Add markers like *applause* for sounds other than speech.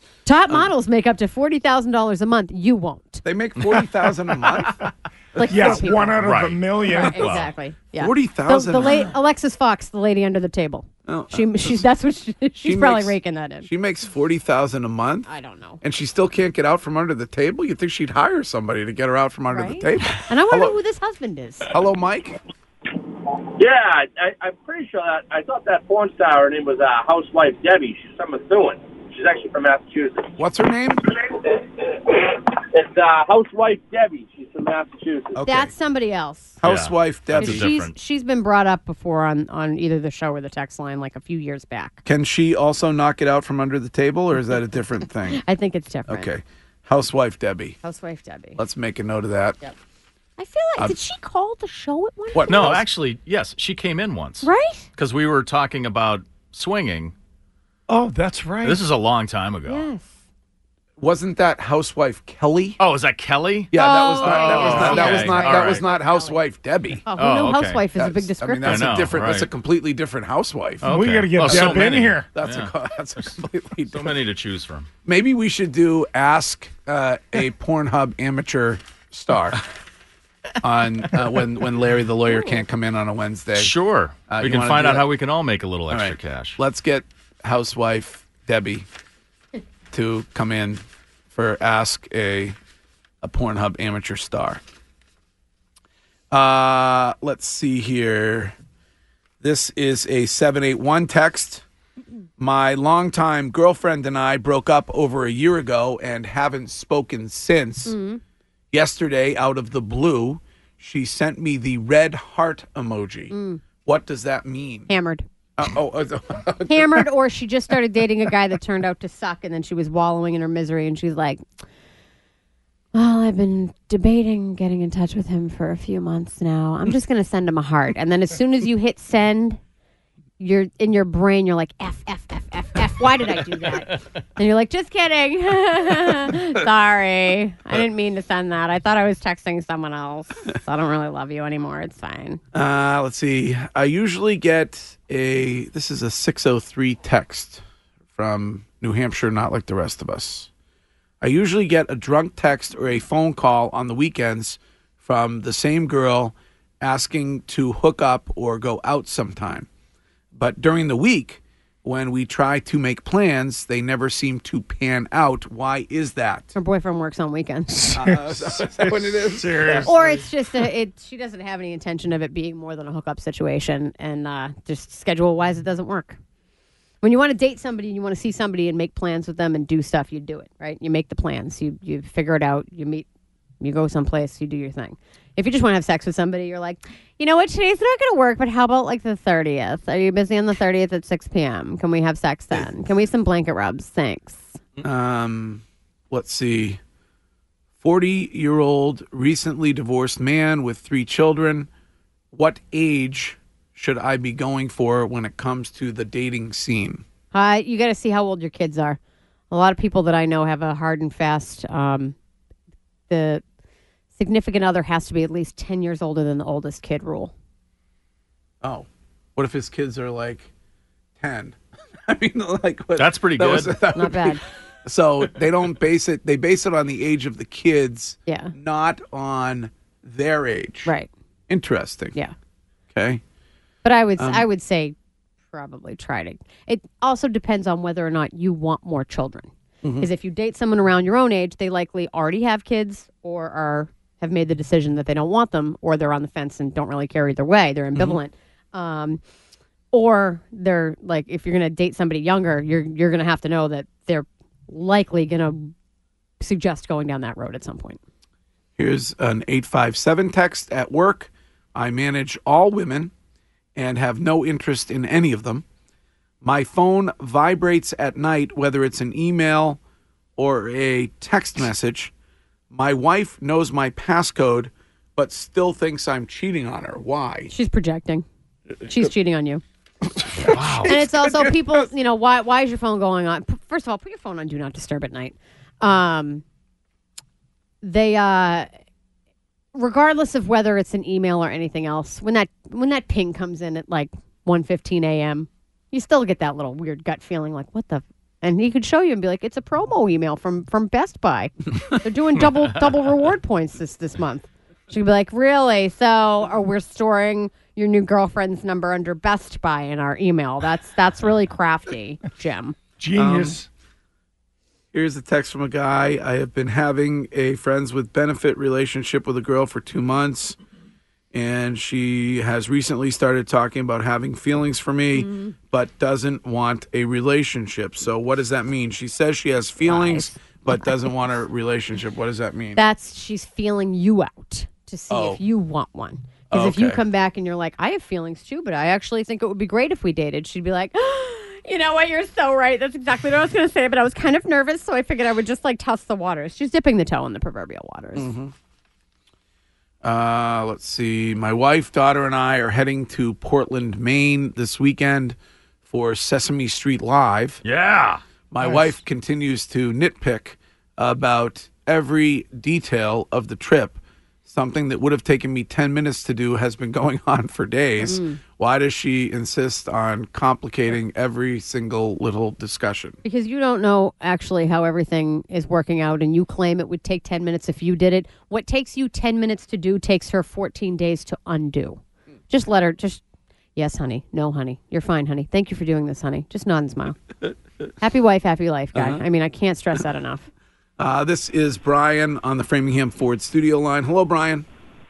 Top Um, models make up to forty thousand dollars a month. You won't. They make forty thousand a *laughs* month. Like Yeah, most people. one out of Right. a million. Right, *laughs* exactly. Yeah. 40,000 The, the late a month. Alexis Fox, the lady under the table. Oh, she she's that's what she, she's She probably makes- raking that in. She makes forty thousand a month, I don't know. and she still can't get out from under the table. You'd think she'd hire somebody to get her out from under Right? the table. And *laughs* I want to know Hello- who this husband is. Hello, Mike. Yeah, I, I- I'm pretty sure. That, I thought that porn star, her name was uh, Housewife Debbie. She's from Methuen. She's actually from Massachusetts. What's her name? It's uh, Housewife Debbie. She's from Massachusetts. Okay. That's somebody else. Housewife That's a Debbie. different- She's she's been brought up before on on either the show or the text line like a few years back. Can she also knock it out from under the table, or is that a *laughs* different thing? I think it's different. Okay, Housewife Debbie. Housewife Debbie. Let's make a note of that. I feel like did she call the show at one? What? No, else? actually, yes, she came in once Right? because we were talking about swinging. Oh, that's right. This is a long time ago. Yes. wasn't that Housewife Kelly? Oh, is that Kelly? Yeah, that was not. That was not. That was Oh, okay. not. All That right. was not Housewife Debbie. Oh, who Oh, knew okay. housewife is a big That's- descriptor. I mean, that's I know, a different. That's a right. completely different Housewife. We gotta get Oh, so Deb in many. here. That's Yeah. a that's a completely So different. many to choose from. Maybe we should do ask uh, a Pornhub amateur star *laughs* on uh, when when Larry the lawyer can't come in on a Wednesday. Sure. Uh, we you can wanna find do out that? how we can all make a little All extra right. cash. Let's get housewife Debbie to come in for ask a a Pornhub amateur star. Uh, let's see here. This is a 781 text. My longtime girlfriend and I broke up over a year ago and haven't spoken since. Yesterday, out of the blue, she sent me the red heart emoji. What does that mean? Hammered. Uh, oh, uh, *laughs* Hammered, or she just started dating a guy that turned out to suck, and then she was wallowing in her misery, and she's like, Well, I've been debating getting in touch with him for a few months now. I'm just going to send him a heart. And then as soon as you hit send, you're in your brain, you're like, F, F, F, F, F. Why did I do that? and you're like, Just kidding. *laughs* Sorry. I didn't mean to send that. I thought I was texting someone else. So I don't really love you anymore. It's fine. Uh, let's see. I usually get a this is a 603 text from New Hampshire, not like the rest of us. I usually get a drunk text or a phone call on the weekends from the same girl asking to hook up or go out sometime. But during the week, when we try to make plans, they never seem to pan out. Why is that? *laughs* Her boyfriend works on weekends. Is that what it is? or it's just a, it she doesn't have any intention of it being more than a hookup situation and uh, just schedule wise it doesn't work when you want to date somebody and you want to see somebody and make plans with them and do stuff you do it right you make the plans you you figure it out you meet you go someplace you do your thing if you just want to have sex with somebody you're like you know what today's not going to work but how about like the 30th are you busy on the 30th at 6 p.m can we have sex then can we have some blanket rubs thanks Um, let's see. 40 year old recently divorced man with three children. What age should I be going for when it comes to the dating scene? Uh, you got to see how old your kids are. A lot of people that I know have a hard and fast. Um, the significant other has to be at least ten years older than the oldest kid rule. Oh, what if his kids are like 10? *laughs* I mean, like, what, That's pretty that good. was- *laughs* that Not would be- bad. so they don't base it, they base it on the age of the kids, Yeah. not on their age. Right. Interesting. Yeah. Okay. But I would I would say probably try to. It also depends on whether or not you want more children. Because if you date someone around your own age, they likely already have kids or are have made the decision that they don't want them, or they're on the fence and don't really care either way. They're ambivalent. Um, or they're like, if you're going to date somebody younger, you're you're going to have to know that they're likely going to suggest going down that road at some point. Here's an 857 text at work. I manage all women and have no interest in any of them. My phone vibrates at night, whether it's an email or a text message. My wife knows my passcode, but still thinks I'm cheating on her. Why? She's projecting. She's cheating on you. wow. And it's also people, you know, why why is your phone going on? P- First of all, put your phone on do not disturb at night. Um they uh regardless of whether it's an email or anything else, when that when that ping comes in at like 1:15 a.m., you still get that little weird gut feeling like what the f-? and he could show you and be like it's a promo email from from Best Buy. They're *laughs* doing double double reward points this this month. She'd be like, "Really? So, or we're storing your new girlfriend's number under Best Buy in our email. That's that's really crafty, Jim." Genius. Here's a text from a guy. I have been having a friends with benefit relationship with a girl for two months, and she has recently started talking about having feelings for me, but doesn't want a relationship. So, what does that mean? She says she has feelings, but doesn't want a relationship. What does that mean? That's she's feeling you out to see Oh. if you want one. Because if you Okay. come back and you're like, "I have feelings too, but I actually think it would be great if we dated," she'd be like. *gasps* You know what? You're so right. That's exactly what I was going to say, but I was kind of nervous, so I figured I would just like toss the waters. She's dipping the toe in the proverbial waters. Uh, let's see. My wife, daughter, and I are heading to Portland, Maine this weekend for Sesame Street Live. Yeah. My wife continues to nitpick about every detail of the trip. Something that would have taken me 10 minutes to do has been going on for days. Why does she insist on complicating every single little discussion? Because you don't know actually how everything is working out, and you claim it would take 10 minutes if you did it. What takes you 10 minutes to do takes her 14 days to undo. Just let her, just, yes, honey. No, honey. You're fine, honey. Thank you for doing this, honey. Just nod and smile. happy wife, happy life, guy. I mean, I can't stress that enough. Uh, this is Brian on the Framingham Ford studio line. Hello, Brian.